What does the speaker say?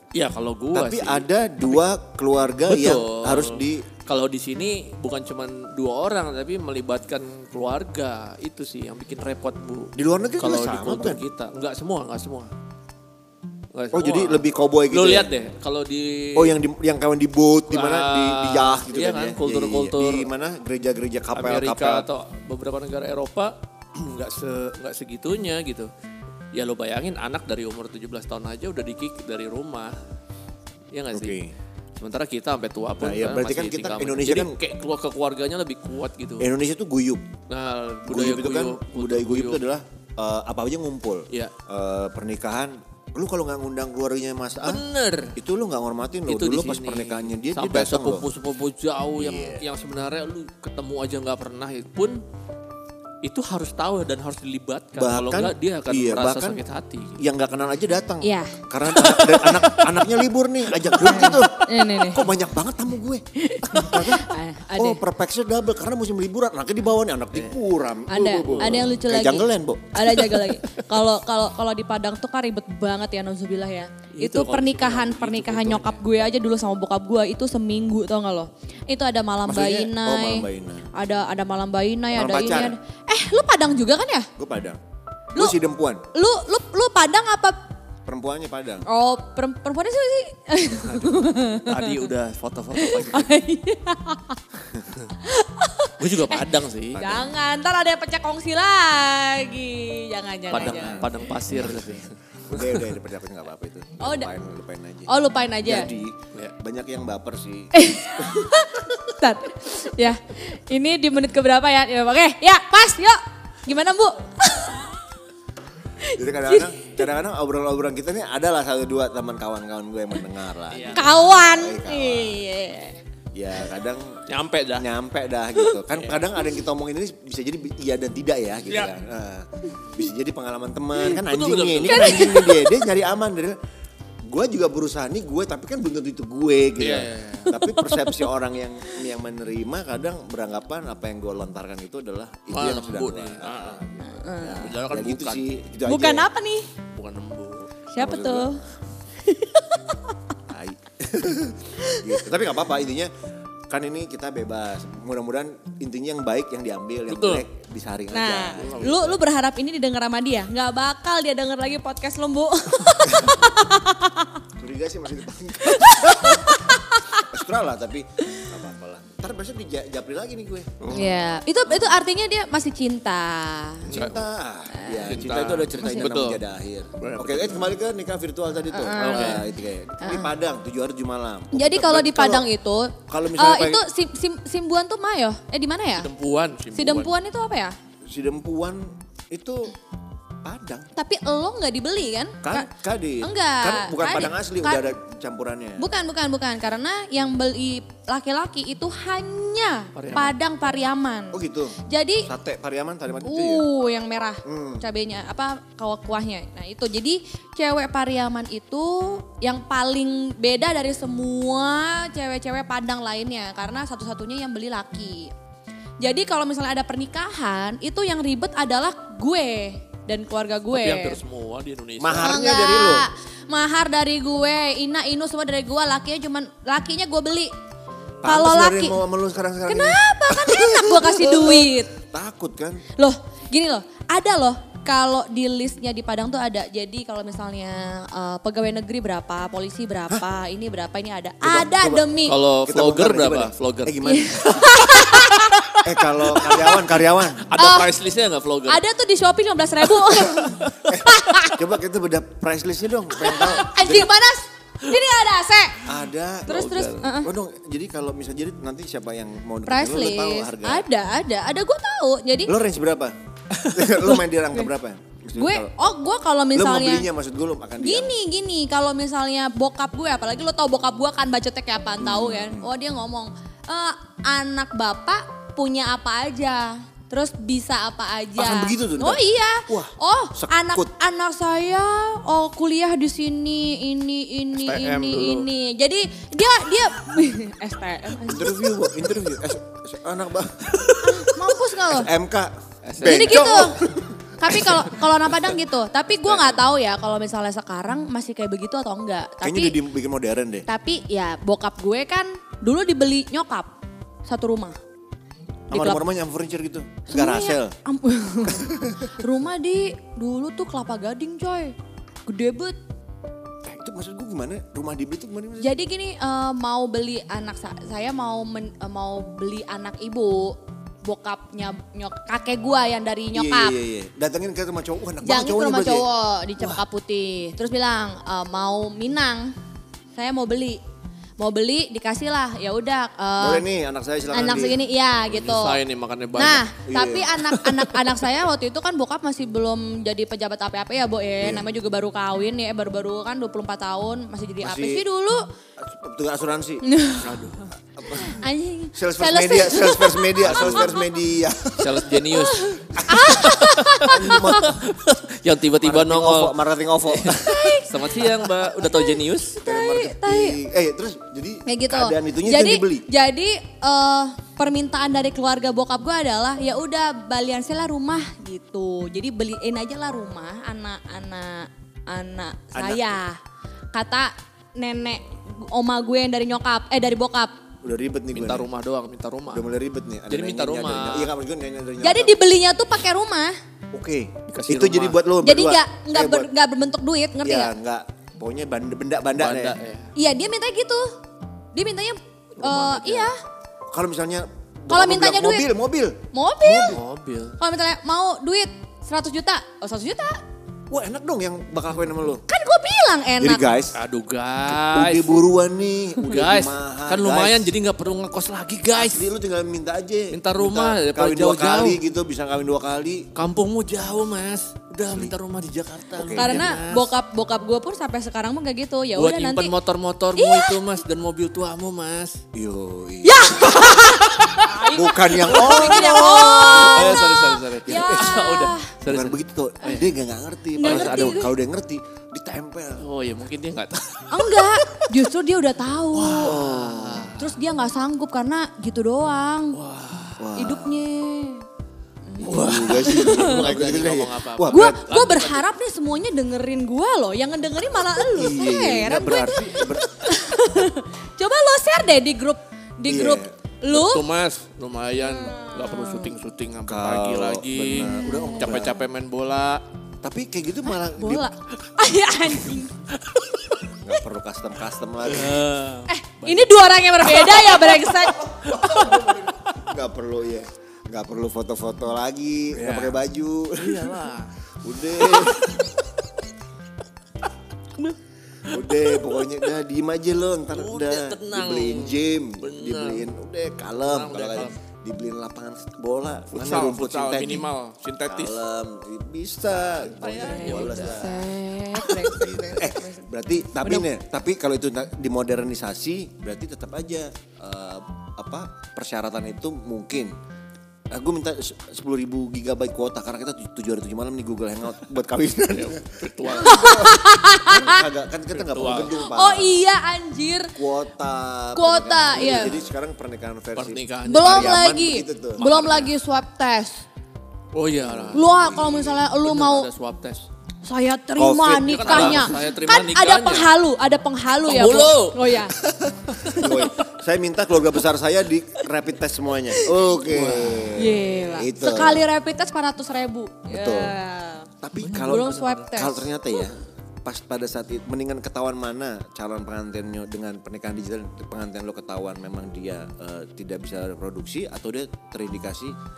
Ya kalau gue Tapi sih. ada dua keluarga yang harus di Kalau di sini bukan cuma dua orang tapi melibatkan keluarga itu sih yang bikin repot bu. Di luar negeri kalau juga di sama, kultur kan? kita nggak semua nggak semua. Nggak Oh, semua. jadi lebih cowboy gitu Lo ya? lihat deh kalau di Oh yang di, yang kawan di boat di mana di di Ah, yah gitu iya kan, kan, ya? kultur-kultur. Iya, iya, iya. Di mana gereja-gereja Amerika kapel-kapel. atau beberapa negara Eropa nggak se nggak segitunya gitu. Ya lo bayangin anak dari umur 17 tahun aja udah dikick dari rumah. Iya nggak sih? Oke. Sementara kita sampai tua pun Nah, iya, kan berarti masih kan kita tinggal- Indonesia Jadi kan- kayak keluar ke keluarganya lebih kuat gitu. Indonesia tuh guyup. Nah, budaya Guyup itu kan guyup, budaya guyup itu guyup. adalah eh, apa aja ngumpul. Iya. Eh, pernikahan lu kalau nggak ngundang keluarganya Mas A, bener. itu lu nggak ngormatin lo. Itu di Dulu pas sini. pernikahannya dia dia sampai datang sepupu loh. Iya. sepupu jauh yang yang sebenarnya lu ketemu aja nggak pernah itu pun itu harus tahu dan harus dilibatkan. Kalau Bahkan- enggak dia akan iya, merasa bahkan- sakit hati. gitu. Yang nggak kenal aja datang. Iya. Karena anak, dan anak- anaknya libur nih, ajak gue gitu. Ini Eh. nih. Kok banyak banget tamu gue? Ah, Ada. Oh, perfection double karena musim liburan. Anaknya di bawah nih, anak Eh. dipuram. ada, Bu, bu, bu. ada yang lucu Kayak lagi. jungleland, Bu. Ada jaga lagi. Kalau kalau kalau di Padang tuh kan ribet banget ya nauzubillah ya. Itu Itu, kalau di pernikahan Padang, pernikahan itu nyokap gue aja dulu sama bokap gue itu seminggu tau gak lo? Itu ada malam Maksudnya- bayinai, oh, malam bayinai. ada ada malam bayinai, Malam ada ini. pacar. Ada. Eh, lu Padang juga kan ya? Gue Padang. Lu- Gue si dempuan. Lu lu lu Padang apa perempuannya Padang. Oh, perem- perempuannya siapa sih? Tadi udah foto-foto pagi. Gue juga Padang sih. Jangan, ntar ada yang pecah kongsi lagi. Jangan, jangan, Padang jangan. Padang pasir Iya, sih. Udah udah daripada aku nggak apa-apa itu. Oh, udah. lupain, lupain aja. Oh, lupain aja. Eh, Jadi Ya. banyak yang baper sih. Bentar. Ya, ini di menit keberapa ya? Ya, Oke, ya pas, yuk. Gimana Bu? Jadi kadang-kadang kadang-kadang obrolan-obrolan kita nih adalah satu dua teman kawan-kawan gue yang mendengar lah. Iya. Kawan. Ya. kawan. Iya. Ya kadang Nyampe dah. nyampe dah gitu. Kan kadang ada yang kita omongin ini bisa jadi iya dan tidak ya gitu Iya. kan. Nah, bisa jadi pengalaman teman kan Betul, anjingnya betul, ini kan anjingnya dia dia nyari aman dari gue juga berusaha nih gue tapi kan belum tentu itu gue gitu. Iya, kan. iya, Tapi persepsi orang yang yang menerima kadang beranggapan apa yang gue lontarkan itu adalah itu Wah, yang sedang lembu gue nih. lakukan. Ah, Nah, Padahal kan ya gitu bukan. sih. Gitu Bukan aja. apa nih? Bukan lembu. Siapa Maksud tuh? Tai. gitu. Tapi nggak apa-apa intinya kan ini kita bebas. Mudah-mudahan intinya yang baik yang diambil, yang Betul. jelek disaring Nah, aja. gitu. lu lu berharap ini didengar sama dia? Nggak bakal dia denger lagi podcast lu, Bu. Curiga sih masih ditangkap. Ekstra lah tapi nggak apa-apa lah. Ntar besok dijapri lagi nih gue. Iya. Itu itu artinya dia masih cinta. Cinta. Ya, Cinta. cinta. itu ada cerita yang Betul. namanya ada akhir. Benar, Oke, eh, kembali ke nikah virtual tadi tuh. Nah, itu kayak di Padang 7 hari 7 malam. Ah. Jadi Kita- kalau di ya, kalau- Padang itu, kalau misalnya eh, pengen- itu sim, sim, simbuan tuh mayo. Eh di mana ya? Dempuan. Si dempuan itu apa ya? si dempuan itu Padang. Tapi lo nggak dibeli kan? Kan Ka- kadi. Enggak. Kan bukan Kadi. Padang asli Ka- udah ada campurannya. Bukan, bukan, bukan. Karena yang beli laki-laki itu hanya Padang Pariaman. Oh gitu. Jadi Sate Pariaman tadi mati itu ya. Uh, yang merah cabenya apa kawah kuahnya. Nah itu jadi cewek Pariaman itu yang paling beda dari semua cewek-cewek Padang lainnya karena satu-satunya yang beli laki. Jadi kalau misalnya ada pernikahan itu yang ribet adalah gue dan keluarga gue. Tapi hampir semua di Indonesia. Mahal. Maharnya Enggak. dari lu? Mahar dari gue, Ina, Inu semua dari gue, lakinya cuman lakinya gue beli. Pantes lu Kalau ada laki, yang mau sama lu sekarang sekarang. kenapa kan enak gue kasih duit. Takut kan? Loh, gini loh, ada loh kalau di listnya di Padang tuh ada. Jadi kalau misalnya eh, pegawai negeri berapa, polisi berapa, ini berapa, ini ada. coba. ada demi. Kalau Kita Eh, vlogger bentar deh, berapa? gimana? Vlogger. Eh gimana? eh kalau karyawan karyawan. Ada price listnya nggak vlogger? Ah. Ada tuh di Shopee 15 ribu. Eh, Coba kita beda price listnya dong. Pengen tahu. Anjing panas. Ini gak ada AC. Ada. Terus, terus, uh-uh. Oh dong. Jadi kalau misalnya jadi nanti siapa yang mau deketin Price lu, lu tahu list. harga. Ada, ada. Ada gue tahu. Jadi Lo range berapa? lo main di angka berapa? Maksudnya gue, kalau- oh gue kalau Lo mau misalnya. belinya maksud gue lo akan diam. Gini gini kalau misalnya bokap gue apalagi lo tau bokap gue kan bacotek kayak apaan tahu kan. Oh dia ngomong "Eh, anak bapak punya apa aja. Terus bisa apa aja. Akan Ah, kan begitu tuh, Oh ntar. iya. Wah, oh, sekut. anak anak saya oh kuliah di sini ini ini STM ini dulu. ini. Jadi dia dia STM. Interview, Bu. interview. Eh, eh, anak bah. Mampus gak lo? MK. Jadi Bencong. gitu. Tapi kalau kalau anak Padang gitu. Tapi gue nggak tahu ya kalau misalnya sekarang masih kayak begitu atau enggak. Tapi Kayaknya udah di- bikin modern deh. Tapi ya bokap gue kan dulu dibeli nyokap satu rumah. Sama Dikelap- rumah-rumahnya sama furniture gitu. Semuanya- Garasel. Am- rumah di dulu tuh kelapa gading coy. Gede bet. Eh, itu maksud gue gimana? Rumah dibeli itu gimana? maksudnya? Jadi gini eh, mau beli anak sa- saya mau men- eh, mau beli anak ibu bokapnya nyok kakek gua yang dari Iya, nyokap. Iya, iya, iya. Datangin ke rumah cowok. Wah, anak Jangan banget ke cowok nih rumah berarti ya. cowok di Cempaka Putih. Terus bilang "Eh, mau Minang. Saya mau beli. Mau beli dikasihlah. Ya udah eh, Boleh nih anak saya silakan. anak ambil. segini ya gitu. Saya nih makannya banyak. Nah, Iya. tapi anak-anak anak saya waktu itu kan bokap masih belum jadi pejabat apa-apa ya, Bo. Iya. Ya, namanya juga baru kawin ya, baru-baru kan 24 tahun, masih jadi apa Masih- sih dulu? Tukang asuransi. Aduh. Apa? Anjing. Sales first media, sales first media, sales first media. Sales genius. Mah, Yang tiba-tiba marketing OVO, nongol. marketing OVO. Selamat siang mbak. Udah tau genius? Telemarketing. Eh, terus jadi Kayak gitu. keadaan itunya itu jadi yang dibeli. jadi eh, permintaan dari keluarga bokap gue adalah ya udah balian saya lah rumah gitu. Jadi beliin aja lah rumah anak-anak anak saya. Kata nenek oma gue yang dari nyokap eh dari bokap. Udah ribet nih gue. Minta nih. rumah doang, minta rumah. Udah mulai ribet nih. ada Jadi minta nyanyinya, ada rumah. nyanyi- Iya, kapan gue nyanyi dari Jadi dibelinya tuh pakai rumah. Oke. Dikasih Itu rumah. jadi buat lo Jadi berdua. nggak nggak Eh, ber- buat- nggak berbentuk duit, ngerti Iya, nggak? nggak. Pokoknya benda benda benda Banda, ya. ya. Iya dia minta gitu. Dia mintanya eh, iya Kalau misalnya bokap Kalau lo mintanya bilang, duit. mobil, mobil. mobil. Mobil. Kalau misalnya mau duit 100 juta, oh 100 juta. Wah enak dong yang bakal kawin sama lo. Kan gue bilang enak. Jadi guys, Aduh udah guys. buruan nih. Udah Guys, mahal, kan lumayan guys. jadi nggak perlu ngekos lagi guys. Jadi lu tinggal minta aja. Minta rumah daripada kawin dua jauh-jauh. kali gitu, bisa kawin dua kali. Kampungmu jauh mas. Udah minta rumah di Jakarta. lu. Iya, Karena Mas. bokap bokap gue pun sampai sekarang mah kayak gitu. Ya Buat udah nyimpen nanti. motor-motormu Iya. itu mas dan mobil tuamu mas. Yo, iya. Ya! Bukan yang Bikin yang oh. ono. Eh, sorry sorry sorry. Ya. udah. Sorry, Oh, iya. Bukan sorry. begitu tuh. Dia gak, nggak ngerti. Nggak Padahal ngerti ada- gue. Kalau dia ngerti, ditempel. Oh ya mungkin dia nggak tahu. oh, Enggak, justru dia udah tahu. Terus dia nggak sanggup karena gitu doang. Hidupnya. Wah, juga sih. Bukan berani gitu deh. ngomong apa-apa. Wah, Gue berat. gua berharap nih semuanya dengerin gue loh. Yang ngedengerin malah Iya, iya, lu. iya. Heran gue berarti. ber- Coba lo share deh di grup di Iya. grup lu. Hmm. Tuh mas, lumayan nggak perlu syuting-syuting sampai Kalau pagi lagi. benar, udah ngomong Capek-capek main bola. Tapi kayak gitu malah di- Bola. Ay, anjing. nggak perlu custom custom lagi. Eh, ini dua orang yang berbeda ya brengsek. Nggak perlu ya. Nggak perlu foto-foto lagi. Nggak pakai baju. Iya. Iyalah. Udah. udah pokoknya udah diem aja lo ntar udah, tenang. dibeliin gym Bener. dibeliin udah kalem Tenang, udah kalau kalem. dibeliin lapangan bola mana Futsal, rumput futsal sintetik. minimal, Iya, sintetis. kalem bisa pokoknya bola lah. eh berarti tapi nih tapi kalau itu na- dimodernisasi berarti tetap aja eh, apa persyaratan itu mungkin aku minta sepuluh ribu gigabyte kuota karena kita tu- tujuh hari tujuh malam nih Google Hangout buat kawinan Ya, Virtual. kan, kagak- kan kita nggak perlu Virtual. gedung pak Oh iya anjir. kuota Kuota, pernikahan. iya. jadi sekarang pernikahan versi Pernikahan. Belum Karyawan lagi. begitu tuh. Belum lagi swab test. Oh iya lah. Lu ah, kalau misalnya lu Bener, mau ada swab test. saya terima Covid. kan nikahnya. Saya terima kan ada nikahnya. penghalu, ada penghalu ya, Bu. Penghulu. Oh iya. Woi, saya minta keluarga besar saya di rapid test semuanya oke Gila. Itu. Sekali rapid test 400 ribu. Iya. Betul. Tapi kalau Belum swab test. kalau ternyata ya pas pada saat itu mendingan ketahuan mana calon pengantinnya dengan pernikahan digital pengantin lo ketahuan memang dia eh, tidak bisa reproduksi atau dia terindikasi